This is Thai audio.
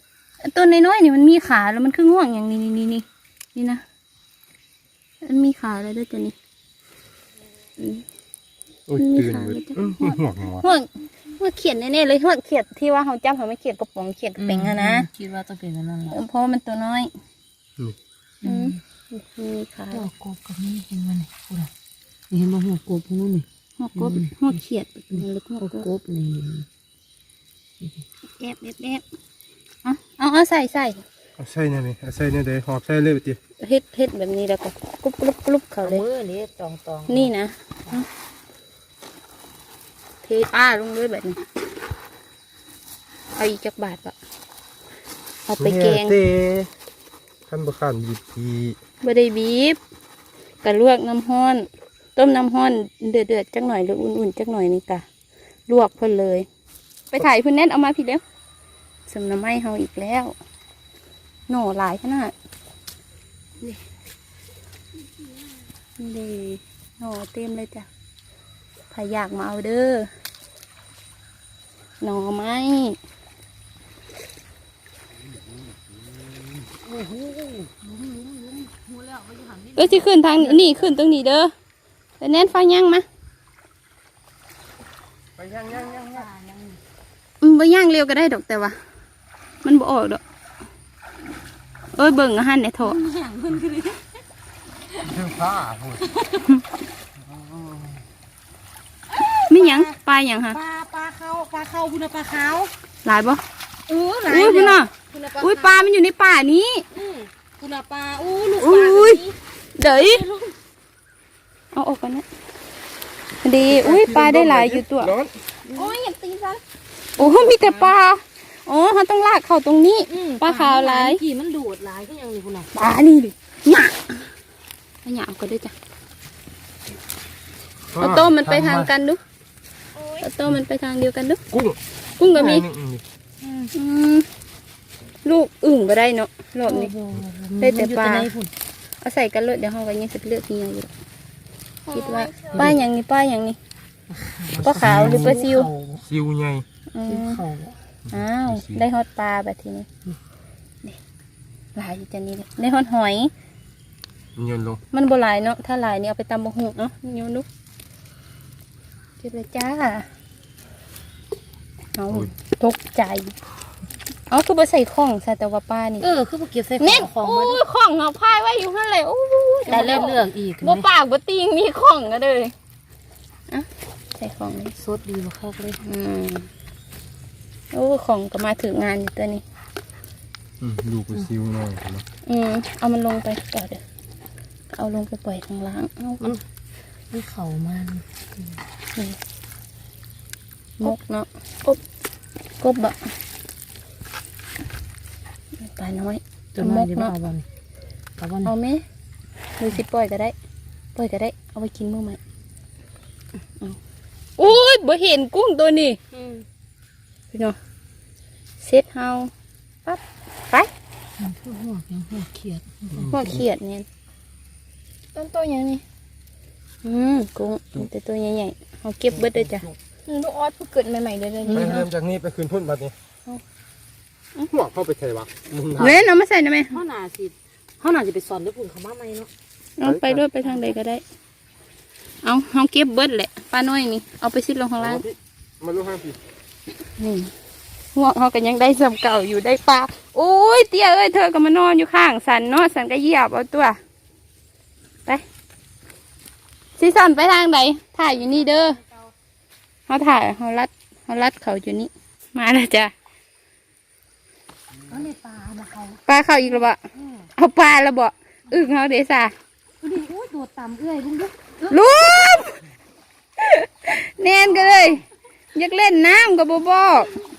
อันตัวน้อยๆนี่มันมีขาแล้วมันคือง่วงอย่างนี้นี่นี่นี่นี่นะมันมีขาแล้วด้วยตัวนี้อืมโอ้ยตื่นเลยอื้อหัวหัวหัวหัวหัวเขียดแน่ๆเลยหัวเขียดที่ว่าเขาจับเขาไม่เขียดกระป๋องเขียดกระเป๋งอะนะคิดว่าต้องเป็นอันนั่นแหละเออเพราะว่ามันตัวน้อยนี่อืมมีขาหัวกบกับนี่เห็นมันนี่คุณน่ะนี่เห็นบ่หัวกบพวกนู้นนี่ หัวกบหัวเขียดมันลึกหัวหัวกบกบนี่แอบแอบแอบเอาเอาเอาใส่ใส่เอาใส่เนี่ยนี่เอาใส่เนี่ยเดี๋ยวหอบใส่เลยไปติเฮ็ดเฮ็ดแบบนี้แล้วก็กรุบกรุบกรุบเขาเอาเลยมือนี่ตองตองนี่นะเอาเทป้าลงด้วยแบบนี้เอาอีกจักบาทปะเอาไปแกงเต้ขั้นบะขันหยิบทีบ่ได้บีบกะลวกน้ำห้อน ต้มน้ำห้อนเดือดเดือดๆจักหน่อยหรืออุ่นๆจักหน่อยนี่กะลวกเพิ่นเลย ไปถ่ายเพิ่นแน่นเอามาผิดแล้วสมน้ำไม้เฮาอีกแล้วโหน่หลายขนาดนี่นี่โหน่เต็มเลยจ้ะใครอยากมาเอาเด้อหน่อไม้เออสิขึ้นทางนี้นี่ขึ้นตรงนี้เด้อ ไปแน่นไฟยังมาไปย่างย่างย่างย่างมันบ่ย่างเร็วก็ได้ดอกแต่ว่า มันบ่ออกดอกเอ้ยเบิ่งอาหารในโถเรื่องผ้าพูดมีหยังปลาหยังฮะปลาปลาเขาปลาเขาคุณน่ะปลาขาวหลายบ่เออหลายอุ้ยเด้พุ่นน่ะคุณน่ะปลาอุ้ยปลามันอยู่ในป่านี้อืมคุณน่ะปลาอู้ลูกอุ้ปลายแบบนี้เดี๋ยว เอาออกกันนะดีอุ้ยปลาได้หลายอยู่ตัวร้อนโอ้ยอย่าตีซันโอ้มีแต่ปลาอ๋อเขาต้องลากเข้าตรงนี้อืมปลาขาวหลายกี่มันดูดหลายก็ยังนี่คุณน่ะปลานี่ดิหยาเอาหยาก็ได้จ้ะเอาโต้มันไปทางกันดูเอาโต้มันไปทางเดียวกันดูกุ้งกุ้งก็มีนี่นี่นี่อืมลูกอึ่งก็ได้เนาะรอบนี้ได้แต่ปลามันอยู่ไหนพุ่นเอาใส่กันเลยเดี๋ยวเขาก็ยังสิเลือกที่ยังอยู่ คิดว่าป้าอย่างนี้ป้าอย่างนี้ป้าขาวหรือป้าซิวซิวใหญ่อืซิวมเขาอ้าวได้ฮอดปลาแบบทีนี้นี่หลายอยู่จันนี้เลยได้ฮอดหอยเงินลงมันบ่หลายเนาะถ้าหลายนี่เอาไปตำบักหุ่งเนาะโยนนุกเก็บเลยจ้าเอาตกใจเอาคือบ่ใส่ข้องใส่แต่ว่าป้านี่เออคือบ่เก็บใส่เน่นของโอ้มาด้วยยข้องเอาพายไว้อยู่นั่นเลยโอ้ย ได้เริ่มเลือกอีกบ่ปากบ่ตีงมีข้องก็เลยอะใส่ข้องเลยสดดีบ่คักเลย อืมโอ้ของก็มาถึงงานอยู่ตัวนี้อืมดูกว่าซิวหน่อยนะอืมเอามันลงไปก่อนเดี๋ยวเอาลงไปปล่อยข้างล่างเอามันมันเข่ามันมกเนาะกบกบอะปลาน้อยจนมาเดี๋ยวมาเอาบอลเอาบอลเอาไหม หรือสิปล่อยก็ได้ ปล่อยก็ได้ เอาไปกินมื้อใหม่เอาอุ้ยบ่เห็นกุ้งตัวนี้พี่น้องเซตเฮาปั๊บไปมันคือหัวยังหัวเขียดหัวเขียดเนี่ยต้นโตอย่างนี้อืมกุ้งมีแต่ตัวใหญ่ๆเอาเก็บเบิดเลยจ้ะลูกออสเพิ่งเกิดใหม่ๆเลยเลยไปนี่เริ่มจากนี้ไปคืนพุ่นบัดนี้หัวเข้าไปใส่วะมึงเว้นเอามาใส่ได้ไหมเขาหนาสิเขาหนาจะไปสอนด้วยพุ่นเขามาไหมเนาะ เอาไปด้วยไปทางใดก็ได้ เอาเอาเก็บเบิดแหละป้าน้อยนี่ เอาไปซิดลงข้างล่างมาลูกห้างพี่นี่หัวเขากันยังได้สำเก่าอยู่ได้ปลาโอ้ยเตี้ยเอ้ยเธอก็มานอนอยู่ข้างสันเนาะสันก็เหยียบเอาตัวไปซีสันไปทางใดถ่ายอยู่นี่เด้อเขาถ่ายเขารัดเขารัดเขาอยู่นี่มาแล้วจ้ะเขาในปลามาเขาปลาเข้าอีกแล้วบ่เอาปลาแล้วบ่อึ่งเขาเดซ่า ดูดิโอ้ยโดดต่ำเอื้อยลุงดูลูกแนนกันเลย อยากเล่นน้ำกับโบบอก